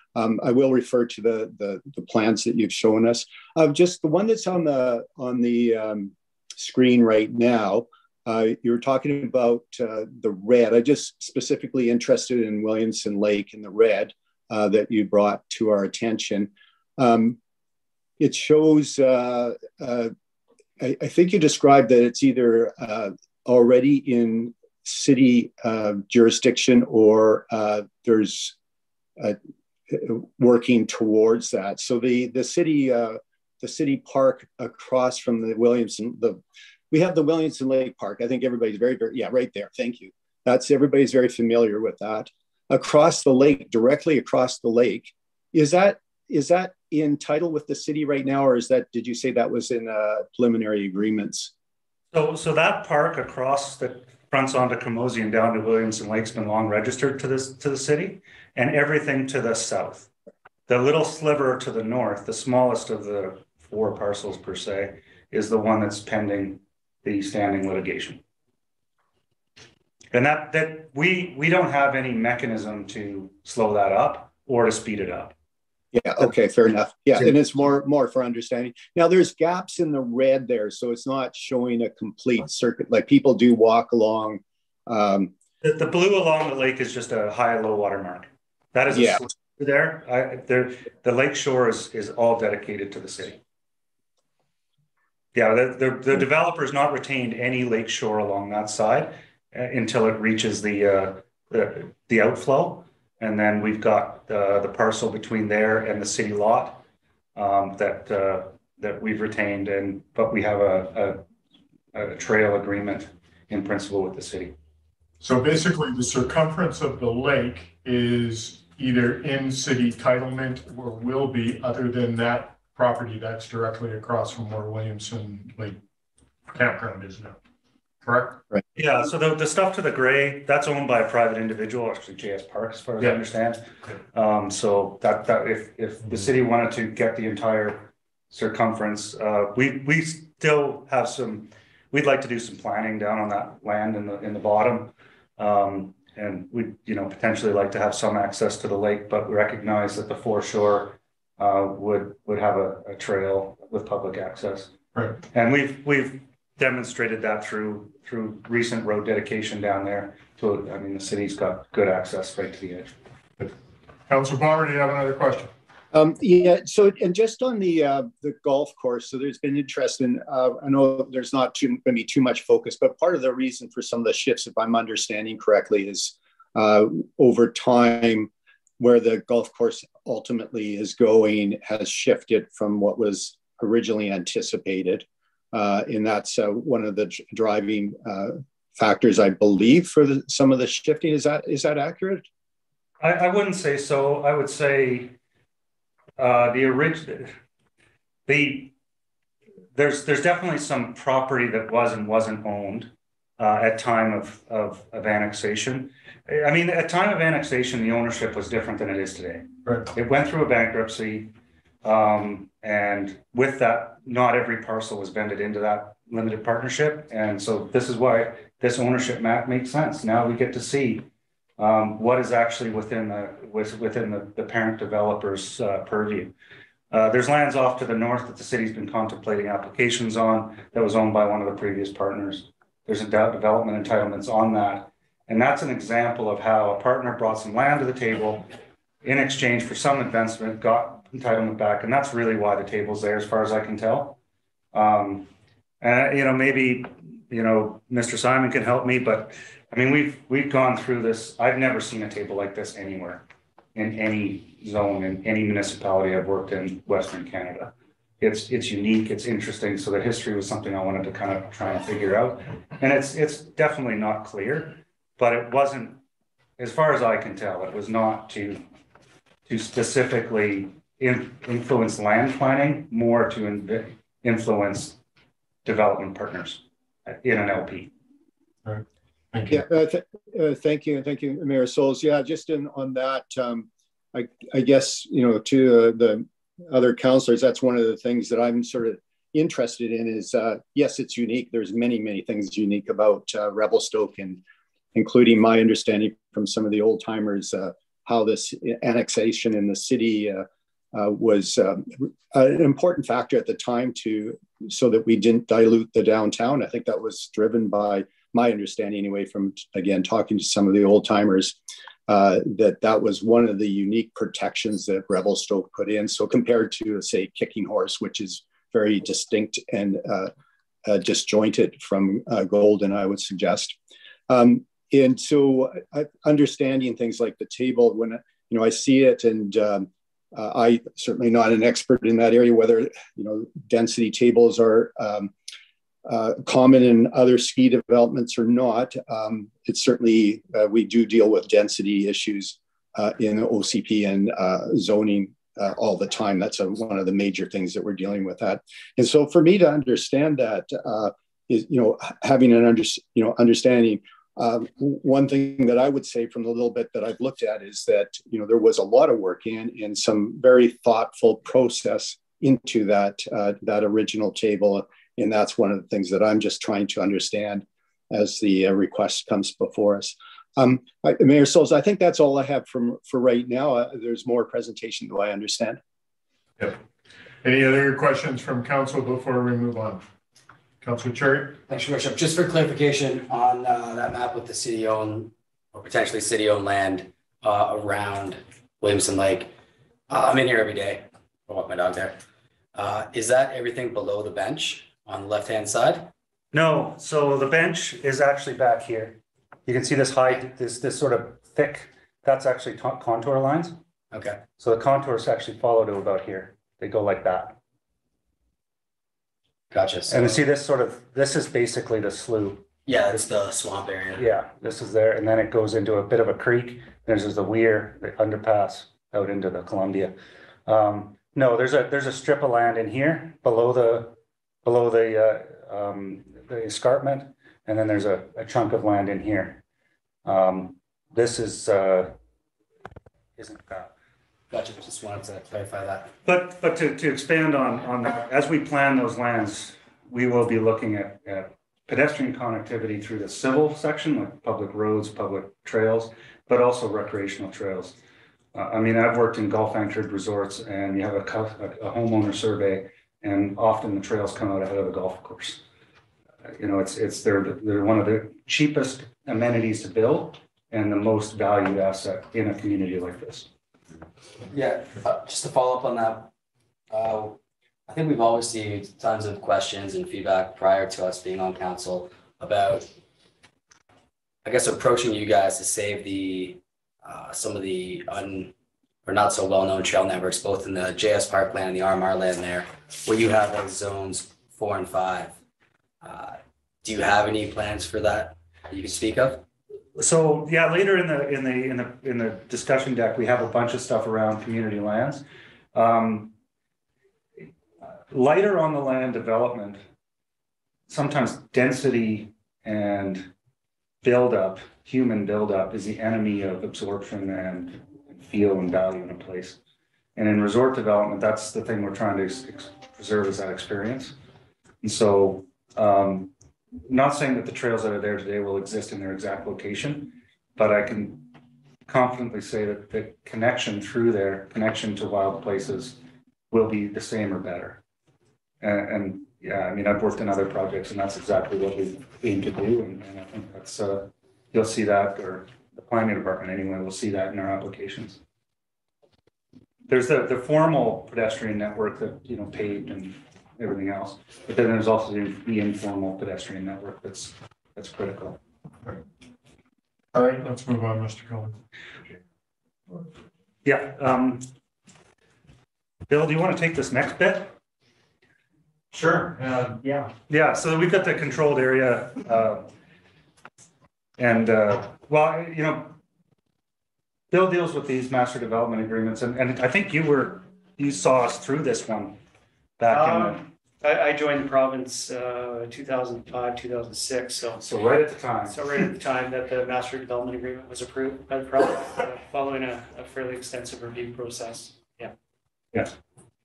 Um, I will refer to the, the, the plans that you've shown us. Uh, just the one that's on the on the um, screen right now. Uh, you were talking about uh, the red. I just specifically interested in Williamson Lake and the red that you brought to our attention. Um, it shows. Uh, uh, I, I, think you described that it's either uh, already in city jurisdiction or there's working towards that. So the the city uh, the city park across from the Williamson the we have the Williamson Lake Park. I think everybody's very very yeah right there. Thank you. That's everybody's very familiar with that. Across the lake, directly across the lake, is that is that in title with the city right now, or is that did you say that was in uh, preliminary agreements? So so that park across the fronts onto Camozzi and down to Williamson Lake's been long registered to this to the city and everything to the south. The little sliver to the north, the smallest of the four parcels per se, is the one that's pending the standing litigation. And that that we we don't have any mechanism to slow that up or to speed it up. Yeah, okay, fair enough. Yeah, and it's more more for understanding. Now there's gaps in the red there, so it's not showing a complete circuit. Like people do walk along. Um, the, the blue along the lake is just a high low water mark. That is Yeah. there. I, there, the lake shore is, is all dedicated to the city. Yeah, the, the, the developer's not retained any lake shore along that side uh, until it reaches the, uh, the, the outflow. And then we've got, uh, the parcel between there and the city lot, um, that, uh, that we've retained and, but we have a, a, a trail agreement in principle with the city. So basically, the circumference of the lake is either in city titlement or will be, other than that property that's directly across from where Williamson Lake Campground is now. Correct? Right. Yeah, so the, the stuff to the gray, that's owned by a private individual, actually JS Park, as far as I Yeah. understand. Um, so that, that, if, if the city wanted to get the entire circumference, uh, we, we still have some, we'd like to do some planning down on that land in the, in the bottom. Um, and we, you know, potentially like to have some access to the lake, but we recognize that the foreshore uh, would, would have a, a trail with public access. Right. And we've, we've demonstrated that through, through recent road dedication down there. To, I mean, the city's got good access right to the edge. Council Palmer, do you have another question? Um, yeah, so and just on the uh, the golf course, so there's been interest in. Uh, I know there's not too going to be too much focus, but part of the reason for some of the shifts, if I'm understanding correctly, is uh, over time where the golf course ultimately is going has shifted from what was originally anticipated, uh, and that's uh, one of the driving uh, factors, I believe, for the, some of the shifting. Is that is that accurate? I, I wouldn't say so. I would say uh, the original, the there's there's definitely some property that was and wasn't owned uh, at time of, of of annexation. I mean, at time of annexation, the ownership was different than it is today. Right. It went through a bankruptcy, um, and with that, not every parcel was vended into that limited partnership. And so this is why this ownership map makes sense. Now we get to see um, what is actually within the with, within the, the parent developer's uh, purview. Uh, there's lands off to the north that the city's been contemplating applications on that was owned by one of the previous partners. There's a de- development entitlements on that. And that's an example of how a partner brought some land to the table in exchange for some investment, got entitlement back. And that's really why the table's there, as far as I can tell. Um, and, you know, maybe, you know, Mr. Simon can help me, but I mean, we've, we've gone through this. I've never seen a table like this anywhere in any zone, in any municipality I've worked in Western Canada. It's, it's unique, it's interesting. So the history was something I wanted to kind of try and figure out. And it's, it's definitely not clear, but it wasn't, as far as I can tell, it was not to, to specifically in- influence land planning more to inv- influence development partners in an LP. Thank Yeah, uh, th- uh, thank you, thank you, Mayor Sulz. Yeah, just in on that, um, I, I guess, you know, to uh, the other counselors, that's one of the things that I'm sort of interested in is, uh, yes, it's unique. There's many, many things unique about uh, Revelstoke and including my understanding from some of the old timers, uh, how this annexation in the city uh, was um, an important factor at the time to so that we didn't dilute the downtown. I think that was driven by my understanding anyway from again talking to some of the old timers uh, that that was one of the unique protections that revelstoke put in so compared to say kicking horse which is very distinct and uh, uh, disjointed from uh, golden i would suggest um, and so uh, understanding things like the table when you know i see it and um, uh, i certainly not an expert in that area whether you know density tables are um, uh, common in other ski developments or not. Um, it's certainly, uh, we do deal with density issues uh, in OCP and uh, zoning uh, all the time. That's a, one of the major things that we're dealing with that. And so for me to understand that is, you know, having an under, you know, understanding, um, one thing that I would say from the little bit that I've looked at is that, you know, there was a lot of work in, in some very thoughtful process into that, that original table and that's one of the things that I'm just trying to understand as the uh, request comes before us. Um, I, Mayor Sulz, I think that's all I have from for right now. Uh, there's more presentation, do I understand? Yep. Any other questions from council before we move on? Councilor Cherry? Thanks, Your Worship. Just for clarification on uh, that map with the city-owned or potentially city-owned land uh, around Williamson Lake. Uh, I'm in here every day. I walk my dog there. Uh, is that everything below the bench on the left-hand side? No, so the bench is actually back here. You can see this high, this, this sort of thick, that's actually contour lines. Okay, So the contours actually follow to about here. They go like that. Gotcha. So, And you see this sort of, this is basically the slough. yeah, it's the swamp area. Yeah, this is there, and then it goes into a bit of a creek. There's just the weir, the underpass out into the Columbia. Um, no, there's a, there's a strip of land in here below the, below the, uh, um, the escarpment. And then there's a, a chunk of land in here. Um, this is, uh, isn't that. Gotcha. Just wanted to clarify that. But, but to, to expand on, on that, as we plan those lands, we will be looking at, at pedestrian connectivity through the civil section, like public roads, public trails, but also recreational trails. Uh, I mean, I've worked in golf anchored resorts and you have a, a a homeowner survey and often the trails come out ahead of the golf course. You know, it's, it's, they're, they're one of the cheapest amenities to build and the most valued asset in a community like this. Yeah, uh, just to follow up on that, uh, I think we've always seen tons of questions and feedback prior to us being on council about, I guess, approaching you guys to save the, uh, some of the un, or not so well-known trail networks, both in the JS Park land and the RMR land there, where you have those zones four and five. Uh, Do you have any plans for that that you can speak of? So, yeah, later in the, in the, in the, in the discussion deck, we have a bunch of stuff around community lands. Um, Lighter on the land development, sometimes density and buildup, human buildup is the enemy of absorption and feel and value in a place. And in resort development, that's the thing we're trying to preserve is that experience. And so, um, not saying that the trails that are there today will exist in their exact location, but I can confidently say that the connection through there, connection to wild places will be the same or better. And, and yeah, I mean, I've worked in other projects and that's exactly what we aim to do. And, and I think that's, uh, you'll see that, or the planning department anyway, will see that in our applications. There's the, the formal pedestrian network that, you know, paved and everything else. But then there's also the the informal pedestrian network that's, that's critical. All right, let's move on, Mr. Cullen. Yeah, um. Bill, do you want to take this next bit? Sure, uh, Yeah. Yeah, so we've got the controlled area, uh. And, uh, well, you know. Bill deals with these master development agreements, and, and I think you were, you saw us through this one back in Um, I, I joined the province, uh, two thousand five, two thousand six, so. so right at the time. So right at the time that the master development agreement was approved by the province, uh, following a, a fairly extensive review process. Yeah. Yeah.